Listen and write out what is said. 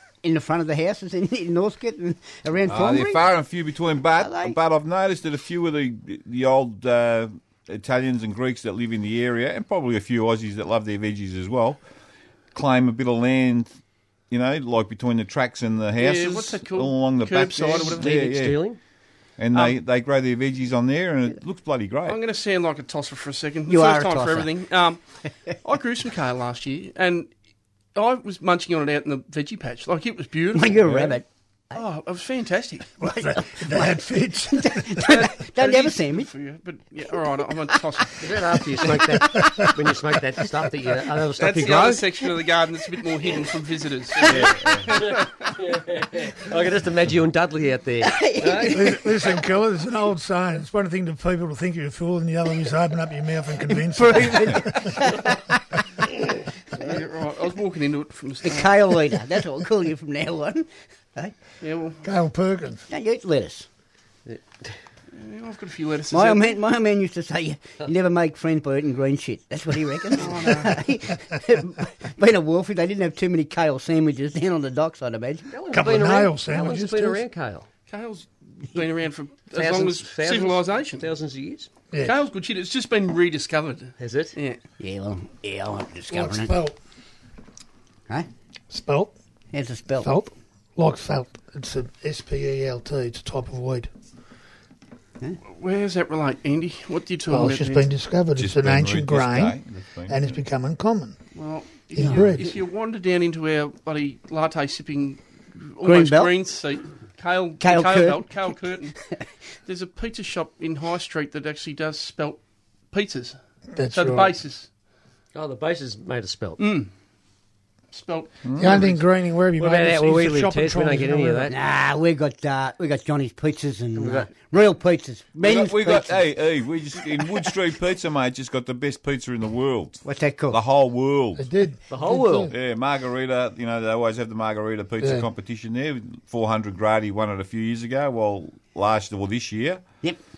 in the front of the houses in, in Northcote and around Uh, they're Thornbury. far and few between, but Are they? but I've noticed that a few of the the old uh, Italians and Greeks that live in the area, and probably a few Aussies that love their veggies as well, claim a bit of land. You know, like between the tracks and the houses, what's that called? all along the back. Curbside or whatever. Yeah, Devic yeah. stealing. And they, they grow their veggies on there, and it looks bloody great. Um, I'm going to sound like a tosser for a second. The You First are a time for tosser. everything. Um, I grew some kale last year, and I was munching on it out in the veggie patch. Like it was beautiful. You're a rabbit. Oh, it was fantastic. That fits. Don't It you ever is see me. good for you, but yeah, all right, I'm a tosser. Is that after you smoke that? when you smoke that stuff that you other stuff That's you the grow? other section of the garden that's a bit more hidden from visitors. I can just imagine you and Dudley out there. Listen, Keller, there's an old saying. It's one thing to people to think you're a fool, and the other is open up your mouth and convince them. Yeah, right. I was walking into it from the The start. kale eater. That's what we'll call you from now on. Hey, Yeah, well, Gail Perkins. Don't you eat lettuce. yeah, I've got a few lettuces. My out old, there. man, my old man used to say, you, you never make friends by eating green shit. That's what he reckons. Being a wolfie, they didn't have too many kale sandwiches down on the docks, I'd imagine. Couple of nail sandwiches, How long's been too. around kale? Kale's been around for as Thousands- long as thousands- civilization. Thousands of years. Yeah. Kale's good shit. It's just been rediscovered. Has it? Yeah. Yeah, well, yeah, I'm Like discovering it. spelt. Hey, Spelt. how's the spell? Felt. Like felt. It's a S P E L T. It's a type of weed. Where does that relate, Andy? What do you talk Well, about? it's just there? been discovered. Just it's an been ancient re- this grain, day, that's been- and it's become uncommon. Well, if, It's you, bread. if you wander down into our bloody latte sipping, almost Green green, belt? seat, kale, Kale kale, curtain. belt, kale curtain. There's a pizza shop in High Street that actually does spelt pizzas. That's so the right. base is Oh, the base is made of spelt. spelt. Mm. The only thing greening wherever you What make about it that is where we the live, shop and Tess? We don't trolleys get and any of everything. Uh, that. Nah, we got uh, we got Johnny's pizzas and uh, real pizzas. We Men's got, we got pizzas. hey, hey, we just in Wood Street Pizza, mate. Just got the best pizza in the world, What's that called? the whole world. It did. The whole It world. did. Yeah, margarita. You know they always have the margarita pizza Yeah. competition there. Four hundred Grady won it a few years ago. Well, last well this year, Yep.